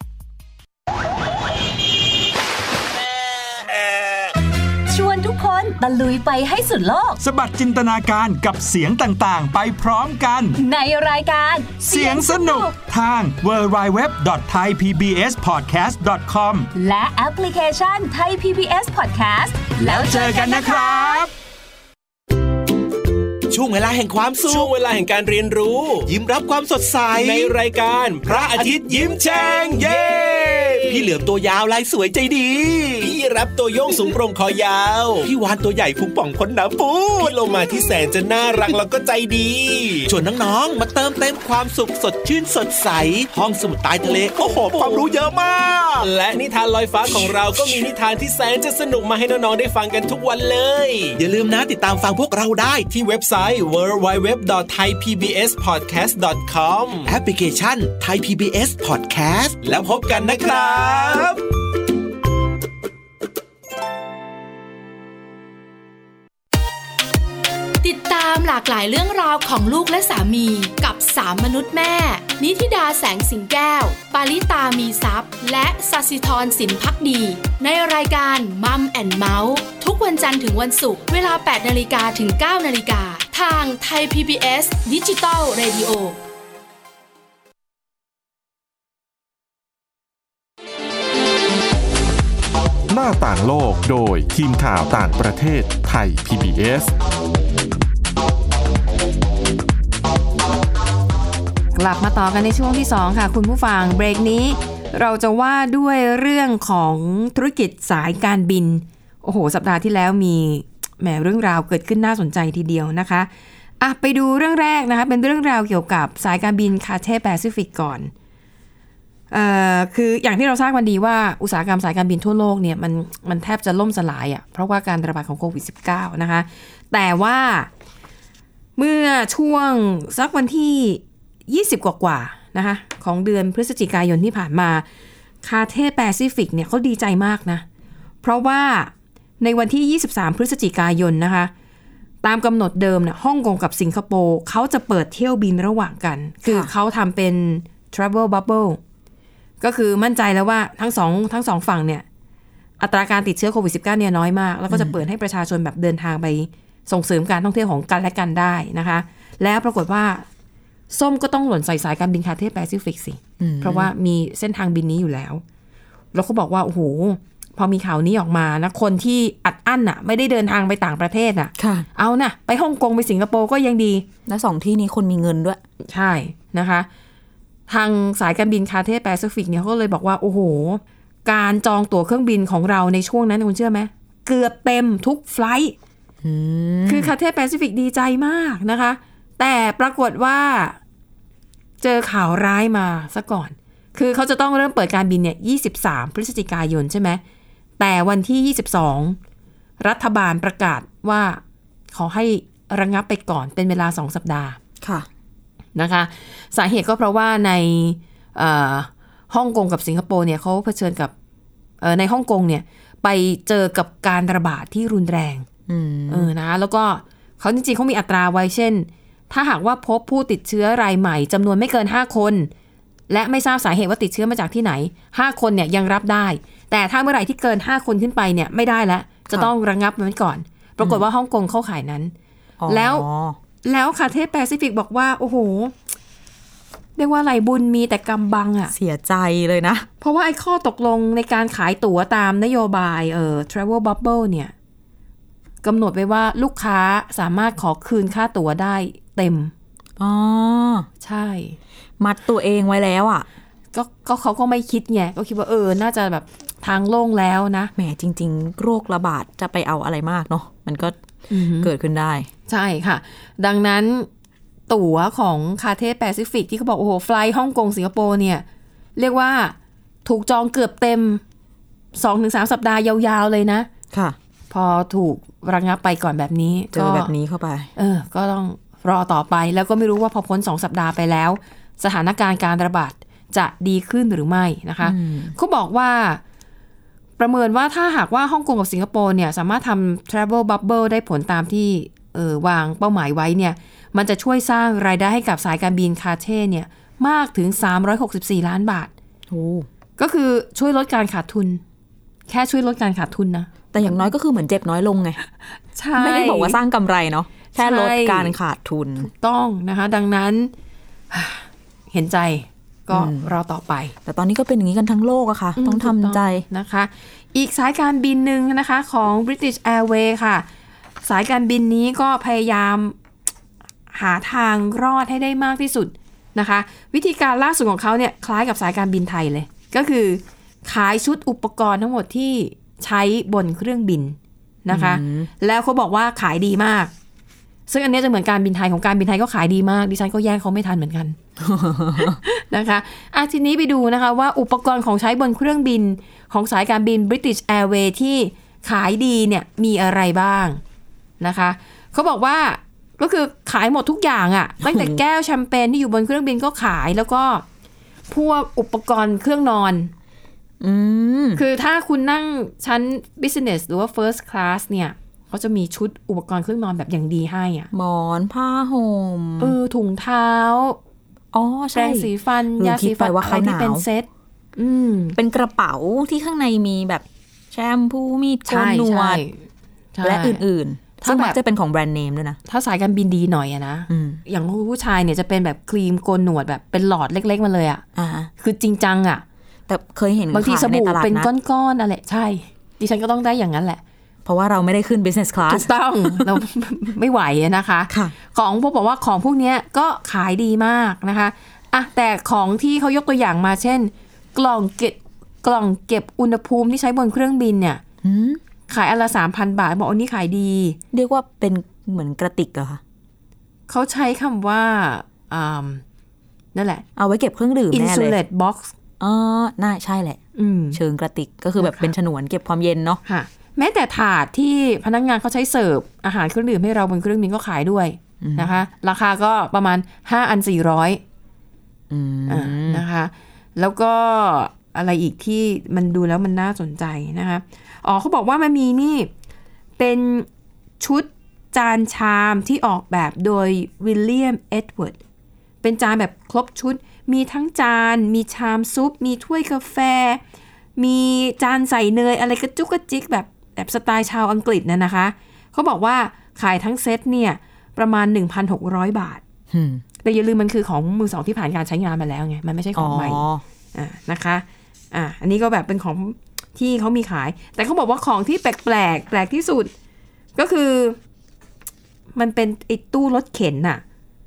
ชวนทุกคนตะลุยไปให้สุดโลก สะบัดจินตนาการกับเสียงต่างๆ ไปพร้อมกัน ในรายการ เสียงสนุกทาง w w w t h a i p b s p o d c a s t c o m และแอปพลิเคชันไทย PBS Podcast แล้วเจอกันนะครับ ช่วงเวลาแห่งความสุข ช่วงเวลาแห่งการเรียนรู้ ยิ้มรับความสดใส ในรายการพระอาทิตย์ยิ้มแฉ่งเย้ พี่เหลือมตัวยาวลายสวยใจดี พี่รับตัวโยงสูงโปร่งคอยาว พี่วานตัวใหญ่พุงป่องพ้นน้ำปู พี่ ด โลมาที่แสนจะน่ารักแล้วก็ใจดี ชวนน้องๆ มาเติมเต็มความสุขสดชื่นสดใส ห้องสมุดใตายทะเลโอ้โหความรู้เยอะมาก และนิทานลอยฟ้าของเราก็มีนิทานที่แสนจะสนุกมาให้น้องๆได้ฟังกันทุกวันเลย อย่าลืมนะติดตามฟังพวกเราได้ ที่เว็บไซต์ www.thaipbspodcast.com แอปพลิเคชันไทย PBS Podcast แล้วพบกันนะครับ ติดตาม หลากหลายเรื่องราวของลูกและสามีกับสามมนุษย์แม่ นิธิดาแสงสิงแก้ว ปาริตามีซัพย์ และสัสิธรสินพักดี ในรายการมัมแอนเมาส์ทุกวันจันทร์ถึงวันศุกร์เวลา 8นาฬิกาถึง 9นาฬิกาทางไทย PBS ดิจิตอล Radio หน้าต่างโลกโดยทีมข่าวต่างประเทศไทย PBS กลับมาต่อกันในช่วงที่ 2 ค่ะ คุณผู้ฟังเบรกนี้ เราจะว่าด้วยเรื่องของธุรกิจสายการบิน โอ้โห สัปดาห์ที่แล้วมีแหมเรื่องราวเกิดขึ้นน่าสนใจทีเดียวนะคะอ่ะไปดูเรื่องแรกนะคะ เป็นเรื่องราวเกี่ยวกับสายการบินคาเช่แปซิฟิกก่อนเอ่อคืออย่างที่เราทราบกันดีว่าอุตสาหกรรมสายการบินทั่วโลกเนี่ยมันมันแทบจะล่มสลายอะ่ะเพราะว่าการระบาดของโควิด -19 นะคะ แต่ว่า เมื่อช่วงสักวันที่ 20 กว่ากว่าๆนะคะของเดือนพฤศจิกายนที่ผ่านมา คาเทแปซิฟิกเนี่ยเขาดีใจมากนะ เพราะว่าในวันที่ 23 พฤศจิกายนนะคะ ตามกำหนดเดิมเนี่ยฮ่องกงกับสิงคโปร์เขาจะเปิดเที่ยวบินระหว่างกัน คือเขาทำเป็น travel bubble ก็คือมั่นใจแล้วว่าทั้งสองทั้งสองฝั่งเนี่ย อัตราการติดเชื้อโควิด -19 เนี่ยน้อยมาก แล้วก็จะเปิดให้ประชาชนแบบเดินทางไปส่งเสริมการท่องเที่ยวของกันและกันได้นะคะ แล้วปรากฏว่า ส้มก็ต้องหล่นใส่สายการบินคาเทแปซิฟิกสิ เพราะว่ามีเส้นทางบินนี้อยู่แล้ว แล้วก็บอกว่า โอ้โห พอมีข่าวนี้ออกมานะ คนที่อัดอั้นอะไม่ได้เดินทางไปต่างประเทศอะ ค่ะ เอานะไปฮ่องกงไปสิงคโปร์ก็ยังดี และสองที่นี้คนมีเงินด้วย ใช่นะคะ ทางสายการบินคาเทแปซิฟิกเนี่ยเขาก็เลยบอกว่า โอ้โห การจองตั๋วเครื่องบินของเราในช่วงนั้นคุณเชื่อไหม เกือบเต็มทุกไฟลท์คือคาเทแปซิฟิกดีใจมากนะคะ แต่ปรากฏว่า เจอข่าวร้ายมาซะก่อน คือเขาจะต้องเริ่มเปิดการบินเนี่ย 23 พฤศจิกายนใช่ไหม แต่วันที่ 22 รัฐบาลประกาศว่าขอให้ระงงับไปก่อนเป็นเวลา 2 สัปดาห์ ค่ะ นะคะสาเหตุก็เพราะว่าในเอ่อฮ่องกงกับสิงคโปร์เนี่ยเขาเผชิญกับเอ่อในฮ่องกงเนี่ยไปเจอกับการระบาดที่รุนแรงเออนะแล้วก็เขาจริงๆเขามีอัตราไว้เช่น ถ้าหากว่าพบผู้ติดเชื้อรายใหม่จำนวนไม่เกิน 5 คน และไม่ทราบสาเหตุว่าติดเชื้อมาจากที่ไหน 5 คนเนี่ยยังรับได้ แต่ถ้าเมื่อไหร่ที่เกิน 5 คนขึ้นไปเนี่ยไม่ได้แล้วจะ ค่ะ ต้องระงงับมันไว้ก่อน ปรากฏว่าฮ่องกงเข้าข่ายนั้น อ๋อ แล้ว แล้วคาเทศแปซิฟิกบอกว่า โอ้โห เรียกว่าอะไรบุญมีแต่กำบังอะ่ะ เสียใจเลยนะ เพราะว่าไอ้ข้อตกลงในการขายตั๋วตามนโยบายเอ่อ travel bubble เนี่ยกำหนดไว้ว่าลูกค้าสามารถขอคืนค่าตั๋วได้เต็ม อ๋อ ใช่ มัดตัวเองไว้แล้วอ่ะ ก็ก็เขาก็ไม่คิดไง ก็คิดว่าเออ น่าจะแบบทางโล่งแล้วนะ แหมจริง ๆ โรคระบาดจะไปเอาอะไรมากเนาะ มันก็เกิดขึ้นได้ ใช่ค่ะ ดังนั้นตั๋วของคาเทสแปซิฟิกที่เขาบอก โอ้โห ไฟลท์ฮ่องกงสิงคโปร์เนี่ย เรียกว่าถูกจองเกือบเต็ม 2-3 สัปดาห์ยาวๆเลยนะ ค่ะ พอถูกระงงับไปก่อนแบบนี้ เจอ ก็ แบบนี้เข้าไป เออ ก็ต้องรอต่อไปแล้วก็ไม่รู้ว่าพอพ้น 2 สัปดาห์ไปแล้ว สถานการณ์การระบาดจะดีขึ้นหรือไม่นะคะเขาบอกว่า ประเมินว่าถ้าหากว่าฮ่องกงกับสิงคโปร์เนี่ย สามารถทำ Travel Bubble ได้ผลตามที่เออวางเป้าหมายไว้เนี่ย มันจะช่วยสร้างรายได้ให้กับสายการบินคาเช่เนี่ย มากถึง 364 ล้านบาท โอ้ ก็คือช่วยลดการขาดทุน แค่ช่วยลดการขาดทุนนะ แต่อย่างน้อยก็คือเหมือนเจ็บน้อยลงไง ใช่ ไม่ได้บอกว่าสร้างกำไรเนาะ แค่ลดการขาดทุน ต้องนะคะ ดังนั้น เห็นใจก็รอต่อไป แต่ตอนนี้ก็เป็นอย่างนี้กันทั้งโลกอะค่ะ ต้องทำใจ นะคะ อีกสายการบินหนึ่งนะคะของ British Airways ค่ะ สายการบินนี้ก็พยายามหาทางรอดให้ได้มากที่สุดนะคะ วิธีการล่าสุดของเขาเนี่ยคล้ายกับสายการบินไทยเลย ก็คือขายชุดอุปกรณ์ทั้งหมดที่ใช้บนเครื่องบินนะคะ แล้วเขาบอกว่าขายดีมาก ซึ่งอันเนี้ยจะเหมือนการบินไทยของการบินไทยก็ขายดีมาก ดิฉันก็แย่งเขาไม่ทันเหมือนกัน นะคะอาทีนี้ไปดูนะคะว่าอุปกรณ์ของใช้บนเครื่องบินของสายการบิน British Airways ที่ขายดีเนี่ยมีอะไรบ้างนะคะเขาบอกว่าก็คือขายหมดทุกอย่างอะตั้งแต่แก้วแชมเปญที่อยู่บนเครื่องบินก็ขายแล้วก็พวกอุปกรณ์เครื่องนอน อืม คือถ้าคุณนั่งชั้น business หรือว่า first class เนี่ย เขาจะมีชุดอุปกรณ์เครื่องนอนแบบอย่างดีให้อ่ะ หมอนผ้าห่ม เออถุงเท้า อ๋อ แปร ใช่ งสีฟัน ลืม ยา คิด สีฟัน ไปว่า อะ เขา ไรที่เป็น หนาว เซ็ตอืม เป็นกระเป๋าที่ข้างในมีแบบแชมพูมีดโกนหนวด ใช่ และอื่นๆ ซึ่ ซึ่ ง ง แบบ มักจะเป็นของแบรนด์เนมด้วยนะ ถ้าสายการบินดีหน่อยอะนะ อืม อย่างผู้ชายเนี่ยจะเป็นแบบครีมโกนหนวดแบบเป็นหลอดเล็ก ๆ มาเลยอะ อ่า คือจริงจังอะ แต่เคยเห็น บางที ขย ส ใน บู่ ตลาด เป็น นะ ก้อนๆอะไรใช่ ดิฉันก็ต้องได้อย่างนั้นแหละ เพราะว่าเราไม่ได้ขึ้น business ถู class กต้อง เราไม่ไหวอะนะคะ ค่ะ ของพวกบอกว่าของพวกเนี้ยก็ขายดีมากนะคะอ่ะแต่ของที่เขายกตัวอย่างมาเช่น กล่องเก็บกล่องเก็บอุณหภูมิที่ใช้บนเครื่องบินเนี่ย อืม ขายอันละสามพันบาทบอกอันนี้ขายดี เรียกว่าเป็นเหมือนกระติกเหรอคะ เขาใช้คำว่าอ่านั่นแหละ เอาไว้เก็บเครื่องดื่มแน่เลย insulate box อ๋อน่าใช่แหละ อืม เชิงกระติกก็คือแบบ นะคะ เป็นฉนวนเก็บความเย็นเนาะ ค่ะ แม้แต่ถาดที่พนักงานเขาใช้เสิร์ฟอาหารเครื่องดื่มให้เราบนเครื่องบินก็ขายด้วยนะคะ ราคาก็ประมาณ 5 อัน 400 อืม อ่านะคะ แล้วก็อะไรอีกที่มันดูแล้วมันน่าสนใจนะคะ อ๋อเขาบอกว่ามันมีนี่ เป็นชุดจานชามที่ออกแบบโดยวิลเลียมเอ็ดเวิร์ด เป็นจานแบบครบชุด มีทั้งจาน มีชามซุป มีถ้วยกาแฟ มีจานใส่เนยอะไรกระจุกกระจิกแบบแบบสไตล์ชาวอังกฤษนะนะคะ เขาบอกว่าขายทั้งเซตเนี่ย ประมาณ 1,600 บาท อืม แต่อย่าลืมมันคือของมือสองที่ผ่านการใช้งานมาแล้วไง มันไม่ใช่ข อ๋ อ อง ใหม่ อ่ะนะคะอ่ะอันนี้ก็แบบเป็นของที่เขามีขาย แต่เขาบอกว่าของที่แปลกแปลกแปลกที่สุด ก็คือ มันเป็นไอ้ตู้รถเข็นน่ะ